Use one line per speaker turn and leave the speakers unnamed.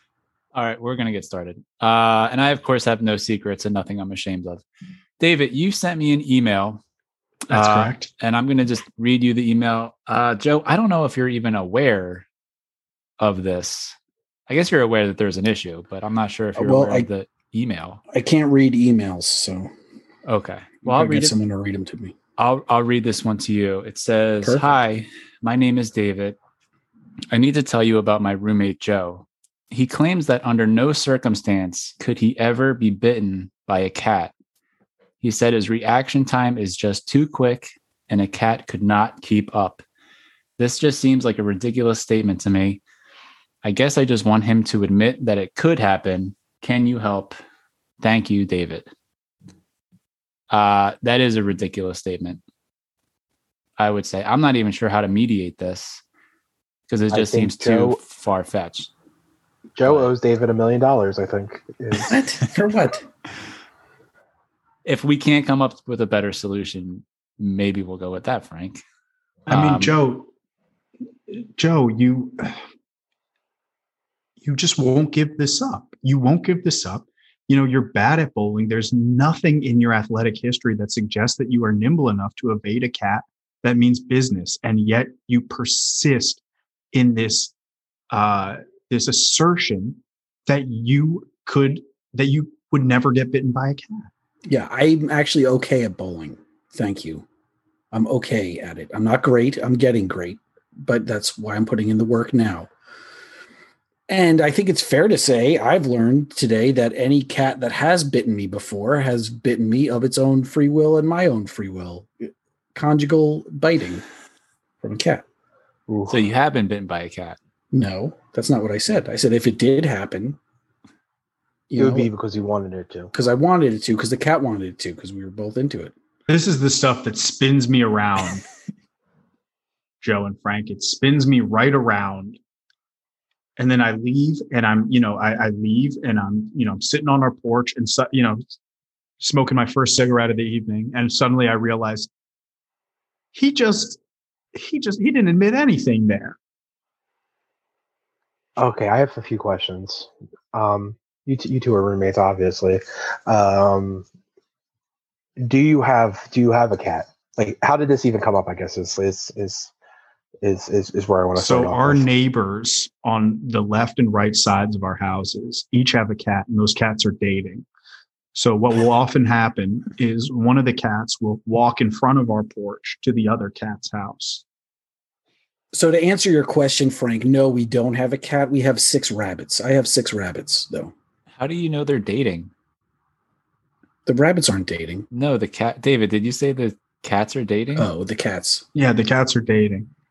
All right, we're going to get started. Uh, and I, of course, have no secrets and nothing I'm ashamed of. David, you sent me an email,
That's
Uh,
correct.
and I'm going to just read you the email. Uh, Joe, I don't know if you're even aware of this. I guess you're aware that there's an issue, but I'm not sure if you're
Well,
aware
I-
of the email.
I can't read emails, so
Okay. Well, I'll
I'll
read
get
it.
someone to read them to me.
I'll I'll read this one to you. It says,
Perfect.
"Hi, my name is David. I need to tell you about my roommate Joe. He claims that under no circumstance could he ever be bitten by a cat. He said his reaction time is just too quick and a cat could not keep up. This just seems like a ridiculous statement to me. I guess I just want him to admit that it could happen. Can you help? Thank you, David." Uh, that is a ridiculous statement. I would say I'm not even sure how to mediate this because it
I
just
think
seems
Joe-
too far fetched.
Joe
Right.
owes David a million dollars, I think. is-
What for? What?
If we can't come up with a better solution, maybe we'll go with that, Frank.
I mean,
Um,
Joe, Joe, you you just won't give this up. You won't give this up. You know, you're bad at bowling. There's nothing in your athletic history that suggests that you are nimble enough to evade a cat that means business, and yet you persist in this uh, this assertion that you could that you would never get bitten by a cat.
Yeah, I'm actually okay at bowling. Thank you. I'm okay at it. I'm not great. I'm getting great, but that's why I'm putting in the work now. And I think it's fair to say I've learned today that any cat that has bitten me before has bitten me of its own free will and my own free will. Conjugal biting from a cat.
Ooh.
So you have been bitten by a cat.
No, that's not what I said. I said if it did happen,
it
you
would be
know,
because you wanted it to.
because I wanted it to, because the cat wanted it to, because we were both into it.
This is the stuff that spins me around, Joe and Frank. It spins me right around. And then I leave and I'm, you know, I, I leave and I'm, you know, I'm sitting on our porch and, su- you know, smoking my first cigarette of the evening. And suddenly I realize he just, he just, he didn't admit anything there.
Okay, I have a few questions. Um, you t- you two are roommates, obviously. Um, do you have do you have a cat? Like, how did this even come up? I guess is is is is is, is where I want to start.
So
off
our
with.
neighbors on the left and right sides of our houses each have a cat, and those cats are dating. So what will often happen is one of the cats will walk in front of our porch to the other cat's house.
So to answer your question, Frank, no, we don't have a cat. We have six rabbits. I have six rabbits, though.
How do you know they're dating?
The rabbits aren't dating.
No, the cat. David, did you say the cats are dating?
Oh, the cats.
Yeah, the cats are dating